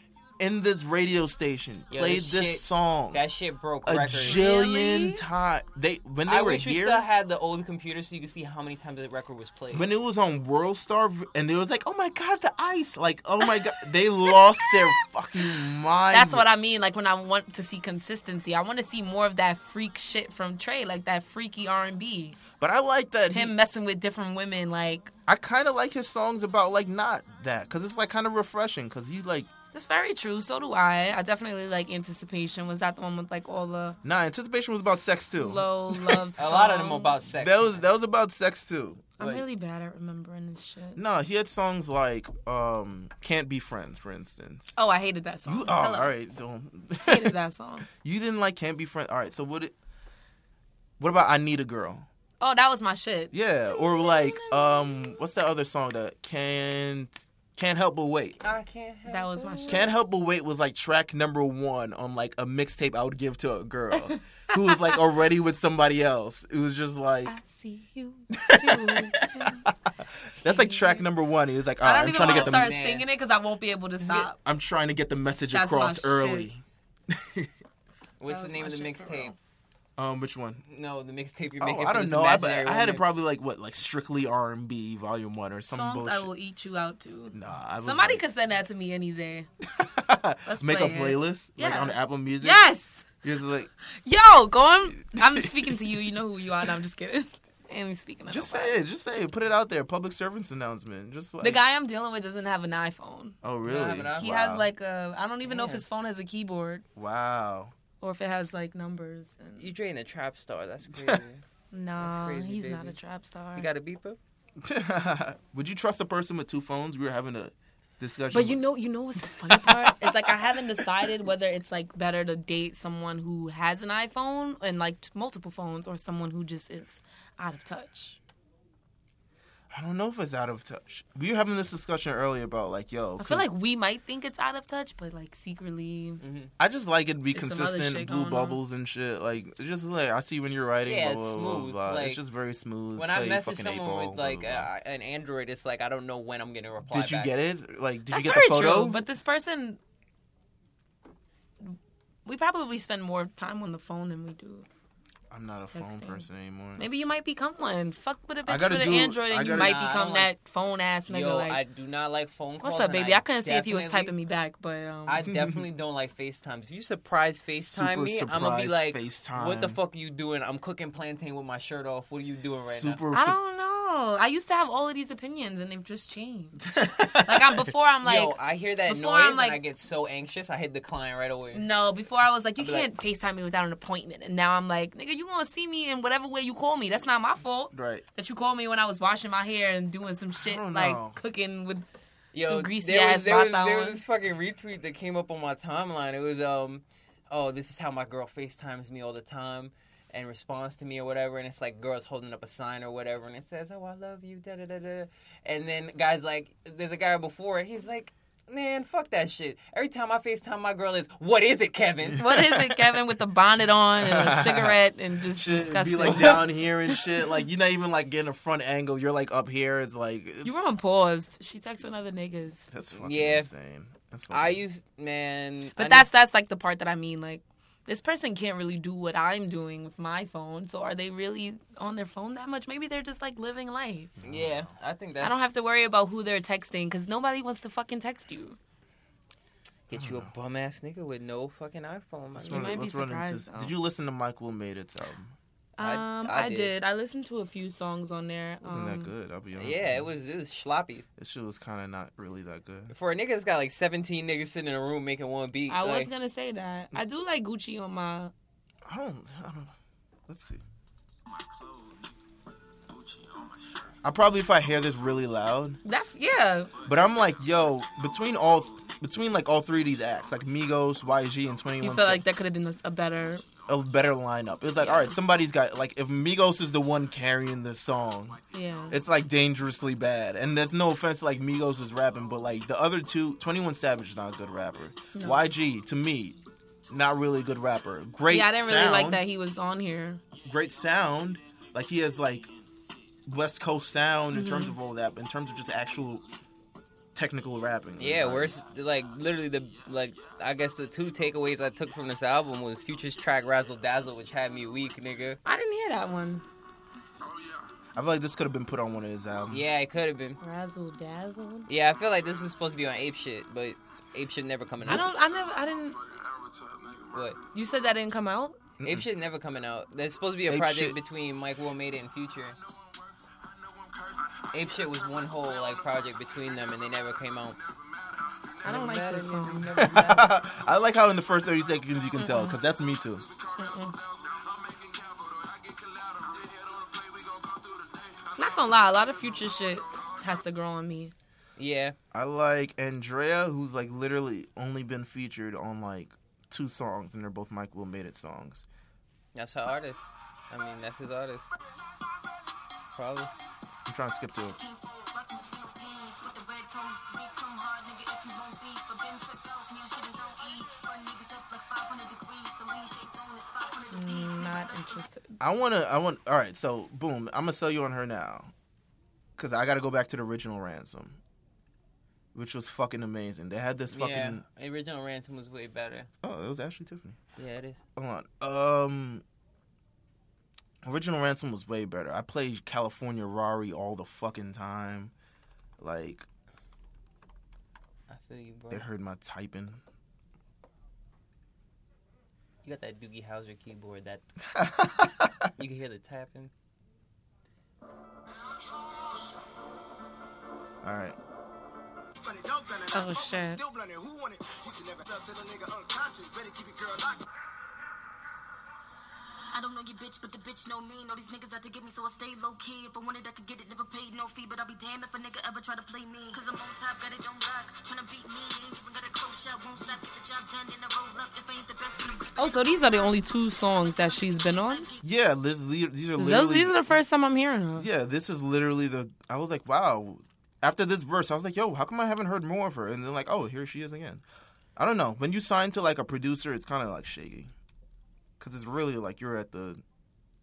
in this radio station Yo, played this this shit- song That shit broke a records. Really? jillion times. They when they I were wish we here. still had the old computer so you could see how many times the record was played. when it was on World Star, and it was like, oh my god, the ice! Like, oh my god, they lost their fucking mind. That's what I mean. Like when I want to see consistency, I want to see more of that freak shit from Trey, like that freaky R and B. But I like that he- Him messing with different women, like I kind of like his songs about like not that, cause it's like kind of refreshing, cause he's like it's very true. So do I. I definitely like anticipation. Was that the one with like all the nah. Anticipation was about sex too. low love? a lot of them songs? about sex. That was that was about sex too. I'm Like- really bad at remembering this shit. No, he had songs like um, "Can't Be Friends," for instance. Oh, I hated that song. You, oh, Hello. all right, don't. I hated that song. you didn't like "Can't Be Friends." All right, so what? It, what about "I Need a Girl"? Oh, that was my shit. Yeah, or like um, what's that other song that can't can't help but wait? I can't. Have That was my shit. Can't help but wait was like track number one on like a mixtape I would give to a girl who was like already with somebody else. It was just like I see you. that's like track number one. He was like, all I right, don't I'm even trying to want get to the start Nah. singing it because I won't be able to stop. I'm trying to get the message That's my across shit. early. What's the That was name my of the shit for mixtape? real. Um, which one? No, the mixtape you're making. Oh, for I don't this know. I, imaginary bet- I had it woman. probably like what, like strictly R and B, Volume One, or some Songs bullshit. I will eat you out to. Nah, I was Somebody like, could send that to me any day. Let's make play a it. playlist like Yeah. on Apple Music. Yes. Just like, Yo, go on. I'm speaking to you. You know who you are. And I'm just kidding. And I'm speaking. to just nobody. say it. Just say it. Put it out there. Public servants announcement. Just like The guy I'm dealing with doesn't have an iPhone. Oh I really? have an He Wow. has like a. I don't even know if Damn. his phone has a keyboard wow. or if it has like numbers. And... You drain a trap star. That's crazy. Nah, crazy, he's not baby. a trap star. you got a beeper? Would you trust a person with two phones? We were having a discussion. But you know, you know what's the funny part? it's like I haven't decided whether it's like better to date someone who has an iPhone and like t- multiple phones, or someone who just is out of touch. I don't know if it's out of touch. We were having this discussion earlier about like, yo, I feel 'cause like we might think it's out of touch, but like secretly, Mm-hmm. I just like it to be There's some other consistent, shit blue going on. bubbles and shit. Like it's just like I see when you're writing, Yeah, blah, it's blah, blah, smooth, blah. like, it's just very smooth. When I play message fucking eight someone ball, with blah, like blah, blah. Uh, an Android, it's like I don't know when I'm gonna reply. did you back. get it? Like, did that's you get very the photo? true. But this person, we probably spend more time on the phone than we do. I'm not a phone Texting. person anymore. Maybe you might become one. Fuck with a bitch gotta with an do- Android, I and you gotta- might Nah, I become don't that like- phone ass nigga. Yo, like, I do not like phone calls. what's up, and baby? I couldn't see if he was definitely- typing me back, but um, I definitely don't like FaceTime. If you surprise FaceTime Super me, I'm gonna be surprise like, "What the FaceTime. fuck are you doing? I'm cooking plantain with my shirt off. What are you doing right now?" super. I don't know. I used to have all of these opinions, and they've just changed. Like I'm before, I'm like. Yo, I hear that before noise I'm and I like- get so anxious. I hit decline right away. no, before I was like, you I'll be can't FaceTime me without an appointment. And now I'm like, nigga, you gonna see me in whatever way you call me. That's not my fault. right. That you called me when I was washing my hair and doing some shit don't like know. cooking with Yo, Some greasy there ass was, there was, bata there on. was this fucking retweet that came up on my timeline. It was um, oh, this is how my girl FaceTimes me all the time and responds to me or whatever. And it's like girls holding up a sign or whatever, and it says, "Oh, I love you." Da da da da. And then guys like, there's a guy before it. He's like, "Man, fuck that shit." Every time I FaceTime my girl is, "What is it, Kevin?" what is it, Kevin, with the bonnet on and a cigarette and just Shit disgusting. be like down here and shit. Like you're not even like getting a front angle. You're like up here. It's like it's, you were on paused. She texting other niggas. That's fucking Yeah. insane. That's I fucking- used man, But I that's that's like the part that I mean. Like this person can't really do what I'm doing with my phone. So are they really on their phone that much? Maybe they're just like living life. need- yeah. I think that's I don't have to worry about who they're texting because nobody wants to fucking text you. get you a bum ass nigga with no fucking iPhone. my Let's nigga. run- might be let's run into- surprised, though. Did you listen to Michael Maidit's album? I- Um, I I, did. did. I listened to a few songs on there. It wasn't um, that good. I'll be honest. Yeah, it was it was sloppy. This shit was kind of not really that good. For a nigga that's got like 17 niggas sitting in a room making one beat. I like, was gonna say that. I do like Gucci on my. I don't. I don't. Let's see. I probably if I hear this really loud, That's yeah. but I'm like, yo, between all between like all three of these acts, like Migos, YG, and Twenty You One, feel like that could have been a better. a better lineup. It's like, all right, somebody's got like if Migos is the one carrying this song, Yeah. it's like dangerously bad. And that's no offense, like Migos is rapping, but like the other two, 21 Savage is not a good rapper. YG to me, not really a good rapper. Great. yeah, I didn't really sound, like that he was on here. great sound. Like he has like West Coast sound in terms Mm-hmm. of all that, but in terms of just actual technical rapping. yeah, like, worse. Like literally the like I guess the two takeaways I took from this album was Future's track Razzle Dazzle, which had me weak, nigga. I didn't hear that one. I feel like this could have been put on one of his albums. Yeah, it could have been. Razzle dazzle. Yeah, I feel like this was supposed to be on Ape Shit, but Ape Shit never coming I out. don't. I never. I didn't. What? You said that didn't come out. Ape Shit never coming out. There's supposed to be a Ape project Shit- between Mike Will Made It and Future. Ape Shit was one whole like project between them, and they never came out. I don't like this song. I like how in the first 30 seconds you can tell, because that's me too. Not gonna lie, a lot of future shit has to grow on me. Yeah, I like Andrea, who's like literally only been featured on like two songs, and they're both Mike Will Made It songs. that's her artist. I mean, that's his artist. Probably. I'm trying to skip to it. Mm, Not interested. I wanna, I want. All right, so boom, I'm gonna sell you on her now, cause I gotta go back to the original Ransom, which was fucking amazing. They had this fucking. Yeah, original ransom was way better. Oh, it was actually Tiffany. Yeah, it is. Hold on. Um, Original Ransom was way better. I played California Rari all the fucking time. Like I feel you, bro. they heard my typing. You got that Doogie Howser keyboard that you can hear the tapping. all right. Oh, shit. I don't know your bitch, but the bitch know me. Know these niggas out to get me, so I stay low key. If I wanted, I could get it, never paid no fee. But I'll be damned if a nigga ever try to play me. Cause I'm on top, got it on lock. Tryna beat me, ain't even got a close shot. Won't stop, get the job done, then I roll up. If I ain't the best, then I'm Oh, so these are the only two songs that she's been on. Yeah, this, these are literally Those, these are the first time I'm hearing her. yeah, this is literally the. I was like, wow. After this verse, I was like, yo, how come I haven't heard more of her? And then like, oh, here she is again. I don't know. When you sign to like a producer, it's kind of like shaky, because it's really like you're at the,